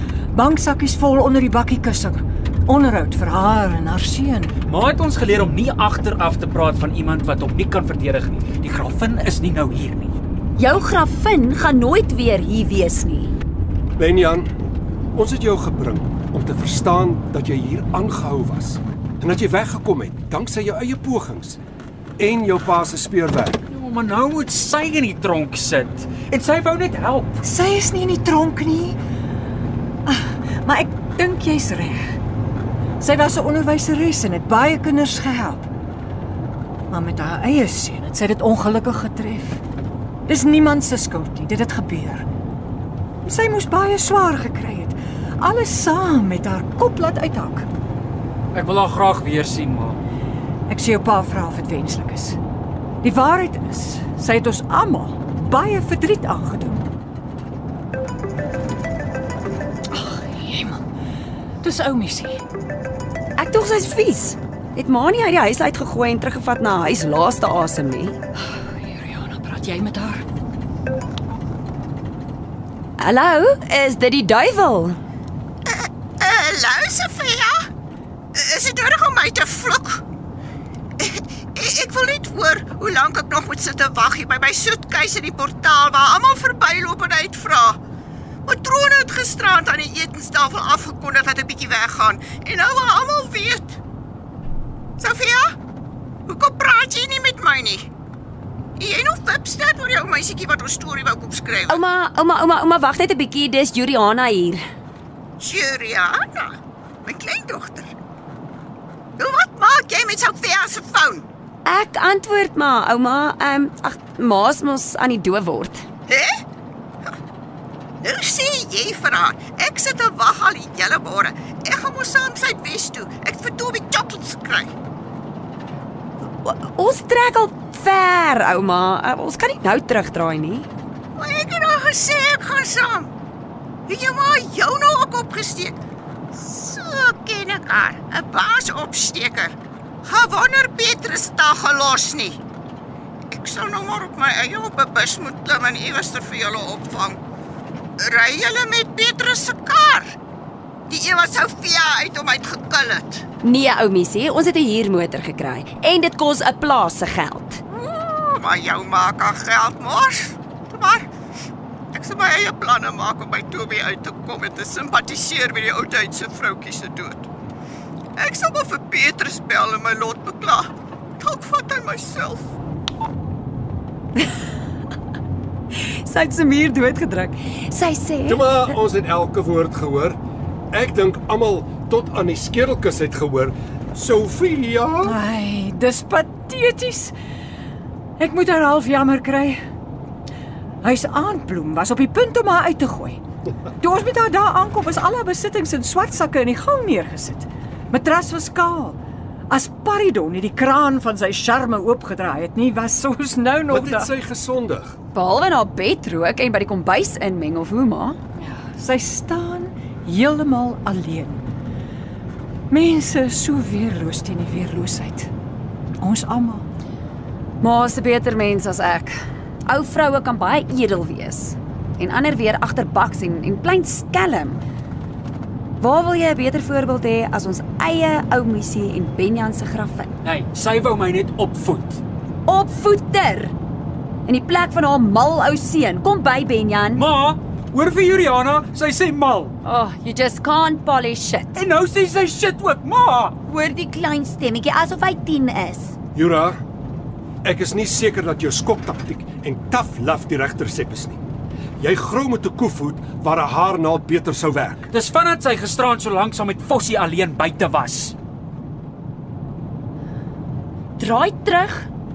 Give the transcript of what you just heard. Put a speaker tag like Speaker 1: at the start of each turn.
Speaker 1: Banksakkies vol onder die bakkie kussing. Onderhoud vir haar en haar seun.
Speaker 2: Maar het ons geleer om nie agteraf te praat van iemand wat hom nie kan verdedig nie. Die grafin is nie nou hier nie.
Speaker 3: Jou grafin gaan nooit weer hier wees nie.
Speaker 4: Benjan, ons het jou gebring om te verstaan dat jy hier aangehou was en dat jy weggekom het danksy jou eie pogings en jou pa se speurwerk.
Speaker 2: Ja, maar nou moet sy in die tronk sit en sy wou net help.
Speaker 1: Sy is nie in die tronk nie. Ah, Maar ek dink jy's reg. Sy was 'n onderwyseres en het baie kinders gehelp. Maar met haar eie seun het sy dit ongelukkig getref. Dis niemand se skuld nie, dit het gebeur. Sy moes baie swaar gekry het. Alles saam met haar kop laat uithak.
Speaker 2: Ek wil haar graag weer sien, maar
Speaker 1: Ek sê jou pa vra of dit wenslik is. Die waarheid is, sy het ons almal baie verdriet aangedoen. Ag, hemel. Dis ou missie.
Speaker 3: Dink sy's vies. Het ma nie uit die huis uit gegooi en teruggevat na huis laaste asem nie.
Speaker 1: Juliana, praat jy met haar?
Speaker 3: Hallo, is dit die duiwel?
Speaker 5: Hallo Sofia. Is dit nodig om my te vloek? Ek, ek wil net hoor hoe lank ek nog moet sit en wag hier by my soetkeis in die portaal waar almal verbyloop en uitvra. Matrone het gisterand aan die etenstafel afgekondig dat 'n bietjie weggaan en nou wil almal weet. Sofia, hoekom praat jy nie met my nie? Jy nog Webstad oor jou meisietjie wat ons storie wou kom skryf.
Speaker 3: Ouma, ouma, ouma, ouma, wag net 'n bietjie, dis Juliana hier.
Speaker 5: Juliana, my kleindogter. Nou wat maak jy met Sofia se foon?
Speaker 3: Ek antwoord maar, ouma, ehm um, ag, ma's mos aan die doof word.
Speaker 5: Hè? Nou sê jy vir haar, ek sit en wag al die hele môre. Ek gaan mos saam sy Wes toe. Ek het vir Toby chocolates gekry.
Speaker 3: O- Ons trek al ver, ouma. Uh, Ons kan nie nou terugdraai nie.
Speaker 5: Maar ek het al gesê ek gaan saam. Het jou maar jou nou ook opgesteek. So ken ek haar, 'n baas opsteker. Gewonder Petrus ta gelos nie. Ek sal nou maar op my eie op 'n bus moet klim en iewers ter vir julle opvang. Ry julle met Petrus se kar? Die een wat Sofia uit hom uitgekil het.
Speaker 3: Nee, ou missie, ons het 'n huurmotor gekry en dit kos 'n plaas se geld.
Speaker 5: Ooh, maar jou maak aan geld mors. Maar ek sal my eie planne maak om by Toby uit te kom en te simpatiseer met die ou tyd se vroutjie se dood. Ek sal maar vir Petrus bel en my lot bekla. Dalk vat hy myself.
Speaker 3: Sy het se muur doodgedruk. Sy sê
Speaker 4: Toe maar ons het elke woord gehoor. Ek dink almal tot aan die skedelkus het gehoor. Sofia,
Speaker 1: Ai, dis pateties. Ek moet haar half jammer kry. Hy's aanbloem was op die punt om haar uit te gooi. Toe ons met haar daar aankom, was al haar besittings in swart sakke in die gang neergesit. Matras was kaal. As Paridon nie die kraan van sy charme oopgedraai het nie, was ons nou nog
Speaker 4: wat het sy gesondig?
Speaker 3: behalwe na bed rook en by die kombuis inmeng of hoe maar.
Speaker 1: Sy staan heeltemal alleen. Mense so weerloos teen die weerloosheid. Ons almal.
Speaker 3: Maar se beter mens as ek. Ou vroue kan baie edel wees en ander weer agterbaks en en klein skelm. Waar wil jy 'n beter voorbeeld hê as ons eie ou missie en Benjan se grafin?
Speaker 2: Hey, sy wou my net opvoed.
Speaker 3: Opvoeter. In die plek van haar mal ou seun. Kom by Benjan.
Speaker 2: Ma, hoor vir Juliana, sy sê mal.
Speaker 3: Oh, you just can't polish shit.
Speaker 2: En nou sê sy shit ook, ma.
Speaker 3: Hoor die klein stemmetjie asof hy 10 is.
Speaker 4: Jura, ek is nie seker dat jou skoktaktiek en tough love die regte resep is nie. Jy grou met 'n koevoet waar 'n haarnaald beter sou werk.
Speaker 2: Dis vandat sy gisterand so lank saam met Fossie alleen buite was.
Speaker 3: Draai terug.